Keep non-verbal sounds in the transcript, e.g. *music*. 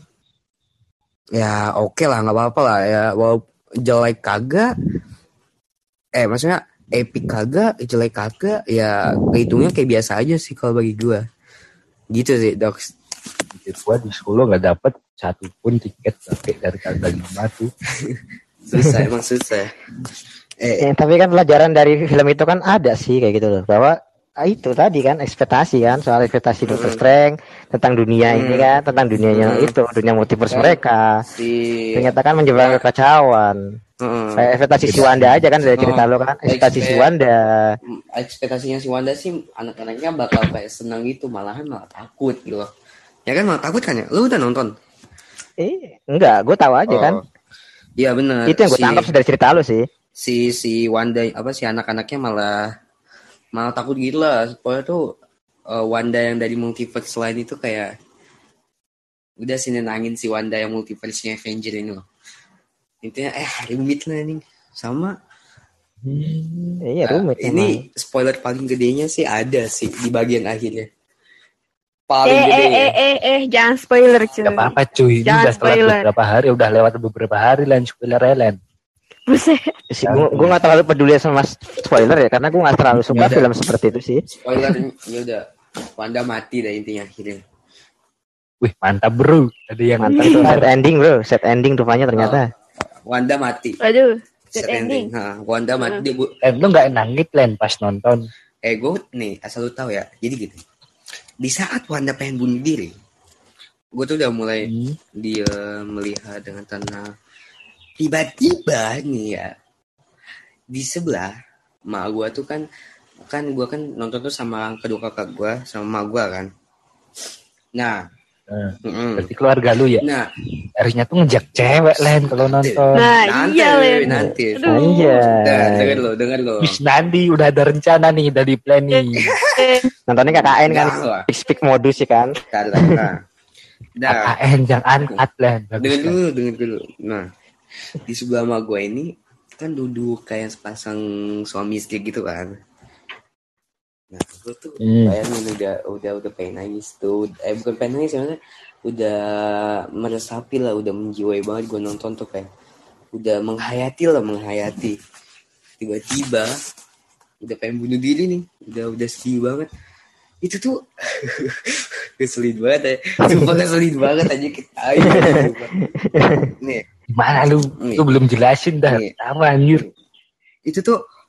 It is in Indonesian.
Ya oke lah nggak apa-apa lah ya. Walaupun jelek kagak. Eh maksudnya epic kagak jelek kagak ya kehitungnya kayak biasa aja sih kalau bagi gua. Gitu sih dok gua di Solo nggak dapet satu pun tiket pakai dari tanggal lima tuh. *laughs* susah emang susah. Eh Eh, tapi kan pelajaran dari film itu kan ada sih kayak gitu loh. Bahwa ah, itu tadi kan ekspektasi kan soal ekspektasi Doctor Strange tentang dunia ini Hmm. kan tentang dunianya Hmm. itu dunia multiverse Kan mereka. si ternyata kan menjebak kekacauan. Heeh. kayak ekspektasi si Wanda aja kan dari cerita Oh, lo kan ekspektasi si Wanda. Ekspektasinya si Wanda sih anak-anaknya bakal kayak senang gitu malahan malah takut gitu loh. ya kan malah takut kan ya? Lu udah nonton? Eh enggak gue tahu aja Oh. kan iya benar itu yang gue Si- tangkap dari cerita lo sih. si si Wanda apa si anak-anaknya malah malah takut gitu lah pokoknya tuh eh, Wanda yang dari multiverse lain itu kayak udah sih nenangin si Wanda yang multiverse-nya Avenger ini loh intinya eh rumit lah nih sama iya Nah, rumit emang. ini spoiler paling gedenya sih ada sih di bagian akhirnya Eh, paling eh, gede ya. eh, eh, eh, jangan spoiler cuy. Gak apa-apa cuy, ini Jangan udah telat spoiler. beberapa hari, udah lewat beberapa hari lan spoiler Len. Buset. sih gue gue nggak terlalu peduli sama spoiler ya karena gue nggak terlalu suka Ya udah. film seperti itu sih. Spoiler ya udah Wanda mati dah intinya akhirnya. Wih mantap bro, ada yang mantap. tuh set ending bro. Set ending rupanya ternyata. Wanda mati. Aduh. Set Set ending. Ha, Wanda mati dia bu- Len, lu gak nangis Len pas nonton. eh gue nih asal lu tahu ya. Jadi gitu di saat Wanda pengen bunuh diri gue tuh udah mulai Hmm. dia melihat dengan tenang tiba-tiba nih ya di sebelah mak gue tuh kan kan gue kan nonton tuh sama kedua kakak gue sama mak gue kan nah Nah, mm-mm. berarti keluarga lu ya. nah Harusnya tuh ngejak cewek Len kalau nonton. Nah, nanti iya, Len. nanti Aduh. Anjay. Nah, denger lo denger lo Wis nanti udah ada rencana nih dari planning. Eh, *laughs* nontonnya KKN kan speak speak modus sih kan Karena, *laughs* nah, nah KKN Len. Bagus, dengar Len. dulu dengar dulu nah di sebelah sama gue ini kan duduk kayak sepasang suami istri gitu kan. Nah gue tuh Hmm. bayangin udah udah udah pengen nangis tuh. Eh bukan pengen nangis sebenarnya udah meresapi lah udah menjiwai banget gue nonton tuh kayak udah menghayati lah menghayati. Tiba-tiba udah pengen bunuh diri nih udah udah sedih banget. Itu tuh *laughs* keselin banget ya. Sumpah keselin banget aja kita *laughs* nih Gimana lu? Nih. Lu belum jelasin dah. Nih. Apa anjir? itu tuh